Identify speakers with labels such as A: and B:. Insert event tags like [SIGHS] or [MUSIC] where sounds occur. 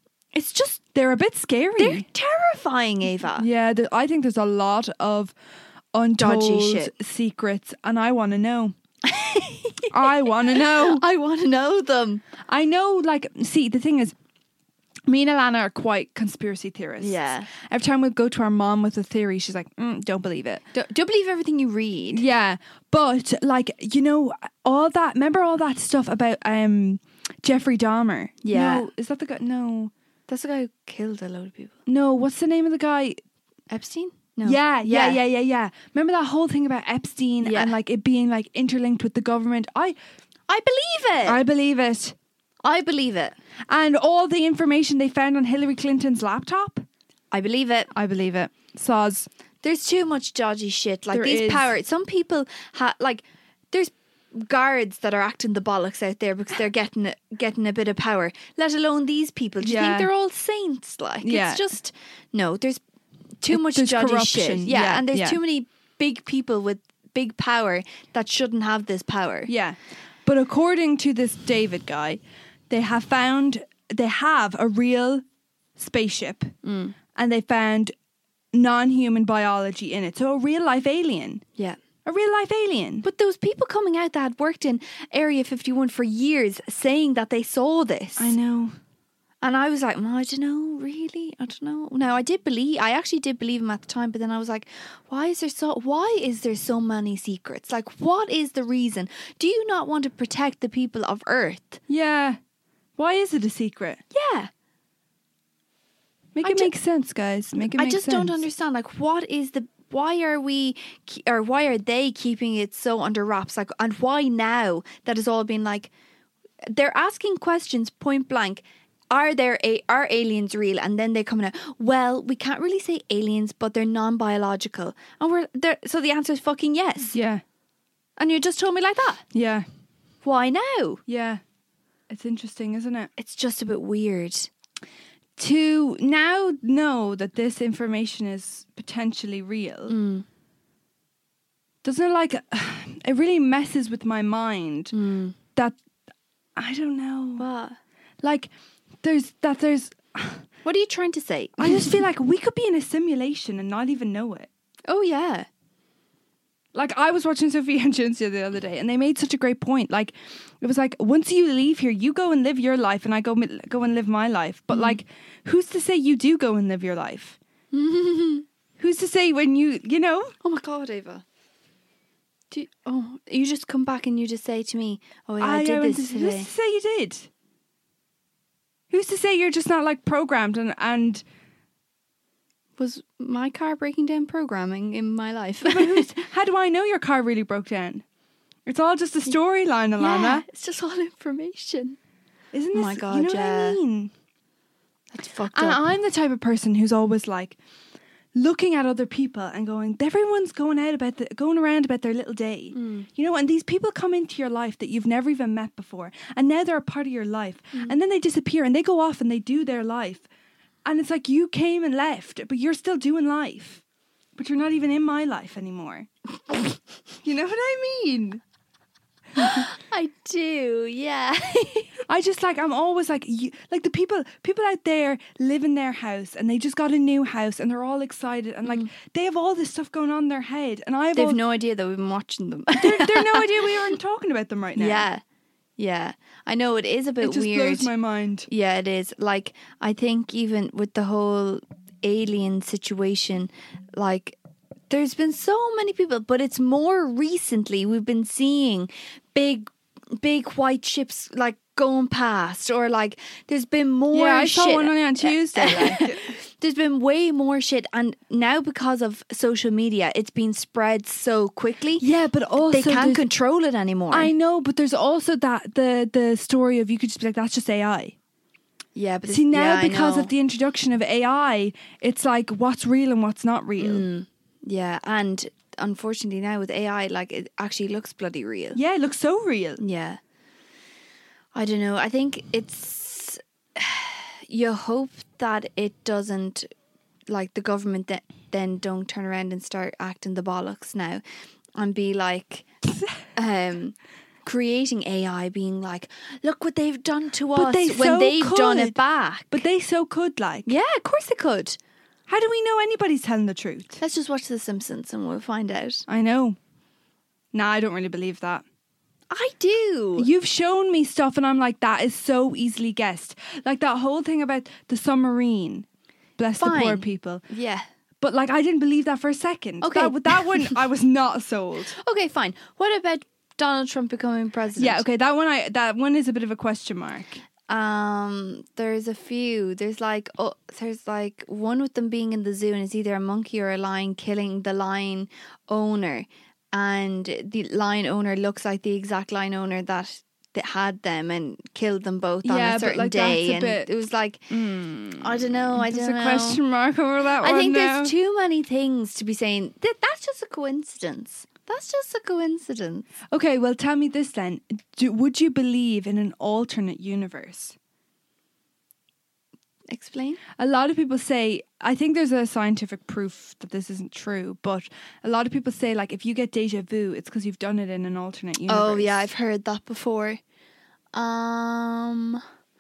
A: it's just
B: they're a bit scary.
A: they're terrifying, Ava.
B: Yeah, th- I think there's a lot of untold
A: shit.
B: secrets, and I want to
A: [LAUGHS]
B: know. I want to know.
A: I want to know them.
B: I know, like, see, the thing is, me and Alana are quite conspiracy theorists.
A: Yeah.
B: Every time we go to our mom with a theory, she's like, mm, don't believe it.
A: Don't, don't believe everything you read.
B: Yeah. But, like, you know, all that, remember all that stuff about um Jeffrey Dahmer?
A: Yeah.
B: No, is that the guy? No.
A: That's the guy who killed a load of people.
B: No, what's the name of the guy?
A: Epstein? No.
B: Yeah, Oh. yeah, yeah, yeah, yeah. Remember that whole thing about Epstein
A: Yeah.
B: and like it being like interlinked with the government? I
A: I believe it. I,
B: I believe it.
A: believe it.
B: And all the information they found on Hillary Clinton's laptop?
A: I believe it.
B: I believe it. Soz.
A: There's too much dodgy shit. Like
B: There
A: these
B: is.
A: power. Some people ha- like there's guards that are acting the bollocks out there because they're getting a, getting a bit of power. Let alone these people. Do you
B: Yeah.
A: think they're all saints? Like
B: Yeah.
A: it's just no. There's too much
B: there's
A: dodgy shit.
B: corruption.
A: Yeah,
B: Yeah,
A: and there's
B: yeah.
A: too many big people with big power that shouldn't have this power.
B: Yeah. But according to this David guy, they have found they have a real spaceship and they found non human biology in it. So a real life alien.
A: Yeah.
B: A real life alien.
A: But those people coming out that had worked in Area 51 for years saying that they saw this.
B: I know.
A: And I was like, well, I don't know, really. I don't know. No, I did believe, I actually did believe him at the time, but then I was like, why is there so, why is there so many secrets? Like, what is the reason? Do you not want to protect the people of Earth?
B: Yeah. Why is it a secret?
A: Yeah.
B: Make
A: I
B: it
A: ju-
B: make sense, guys. Make it
A: I
B: make
A: just
B: sense.
A: don't understand. Like, what is the, why are we, ke- or why are they keeping it so under wraps? Like, and why now that has all been like, they're asking questions point blank. Are there a are aliens real? And then they come out. Well, we can't really say aliens, but they're non biological, and we're there. So the answer is fucking yes.
B: Yeah,
A: And you just told me like that.
B: yeah,
A: Why now?
B: yeah. It's interesting, isn't it?
A: It's just a bit weird.
B: To now know that this information is potentially real,
A: Mm.
B: doesn't it like [SIGHS] it really messes with my mind
A: Mm.
B: that I don't know.
A: What?
B: Like, there's that there's. [SIGHS]
A: What are you trying to say?
B: I just feel like we could be in a simulation and not even know it.
A: Oh yeah. [LAUGHS]
B: Like I was watching [LAUGHS] Sophie and Cinzia the other day, and they made such a great point. Like it was like once you leave here, you go and live your life, and I go mi- go and live my life.
A: Mm-hmm.
B: But like, who's to say you do go and live your life? who's to say when you you know?
A: Oh my god, Ava. Do you, oh, you just come back and you just say to me, "Oh, yeah, I, did
B: went
A: this
B: to- who's
A: today."
B: to say you did? Who's to say you're just not like programmed and and
A: Was my car breaking down programming in my life? [LAUGHS]
B: how do I know your car really broke down? It's all just a storyline, Alana.
A: yeah, it's just all information.
B: Isn't
A: Oh
B: this?
A: my
B: you
A: God,
B: know what
A: yeah.
B: I mean?
A: It's fucked
B: And
A: up.
B: I'm the type of person who's always like looking at other people and going, everyone's going out about the going around about their little day.
A: Mm.
B: You know, and these people come into your life that you've never even met before. And now they're a part of your life.
A: Mm.
B: And then they disappear and they go off and they do their life. And it's like you came and left, but you're still doing life. But you're not even in my life anymore. [LAUGHS] you know what I mean?
A: I do, yeah.
B: I just like I'm always like you, like the people people out there live in their house and they just got a new house and they're all excited and like they have all this stuff going on in their head and I have all,
A: [LAUGHS] They've no idea that we've been watching them. [LAUGHS]
B: they're, they're no idea [LAUGHS] we aren't talking about them right now.
A: yeah, yeah. I know it is a bit
B: it just
A: weird.
B: blows my mind.
A: Yeah, it is. Like I think even with the whole alien situation, like there's been so many people, but it's more recently we've been seeing big big white ships like going past or like there's been more
B: yeah, I
A: shit
B: saw one on, on Tuesday.
A: [LAUGHS]
B: like.
A: there's been way more shit and now because of social media it's been spread so quickly
B: yeah, but also
A: they can't
B: there's-
A: control it anymore
B: I know, but there's also that the the story of you could just be like that's just AI.
A: yeah but
B: See
A: it's-
B: now
A: yeah, I
B: because
A: know.
B: of the introduction of AI, it's like what's real and what's not real.
A: Yeah, and unfortunately now with AI, like it actually looks bloody real.
B: Yeah, it looks so real.
A: Yeah. I don't know. I think it's. [SIGHS] You hope that it doesn't, like the government that then don't turn around and start acting the bollocks now, and be [LAUGHS] like, um, creating AI, being like, look what they've done to
B: But
A: us
B: they
A: when
B: so
A: they've done
B: could.
A: it back.
B: But they so could like.
A: yeah, of course they could.
B: How do we know anybody's telling the truth?
A: Let's just watch The Simpsons and we'll find out.
B: I know. Nah, I don't really believe that.
A: I do.
B: You've shown me stuff, and I'm like, that is so easily guessed. Like that whole thing about the submarine. Bless the poor
A: Fine.
B: people.
A: Yeah.
B: But like, I didn't believe that for a second.
A: Okay.
B: That, that one, I was not
A: [LAUGHS]
B: sold.
A: Okay, fine. What about Donald Trump becoming president?
B: Yeah, okay, that one, I that one is a bit of a question mark.
A: Um, there's a few. There's like oh, there's like one with them being in the zoo and it's either a monkey or a lion killing the lion owner, and the lion owner looks like the exact lion owner that that had them and killed them both on
B: Yeah,
A: a
B: but,
A: certain
B: like, that's
A: day.
B: a
A: and
B: bit-
A: it was like I don't know. I
B: There's
A: don't
B: a
A: know.
B: question mark over that
A: I
B: one.
A: think
B: now.
A: there's too many things to be saying. Th- that's just a coincidence. That's just a coincidence.
B: Okay, well, tell me this then: Do, Would you believe in an alternate universe?
A: Explain.
B: A lot of people say, I think there's a scientific proof that this isn't true, but a lot of people say, like, if you get deja vu, it's because you've done it in an alternate universe.
A: Oh yeah, I've heard that before. Um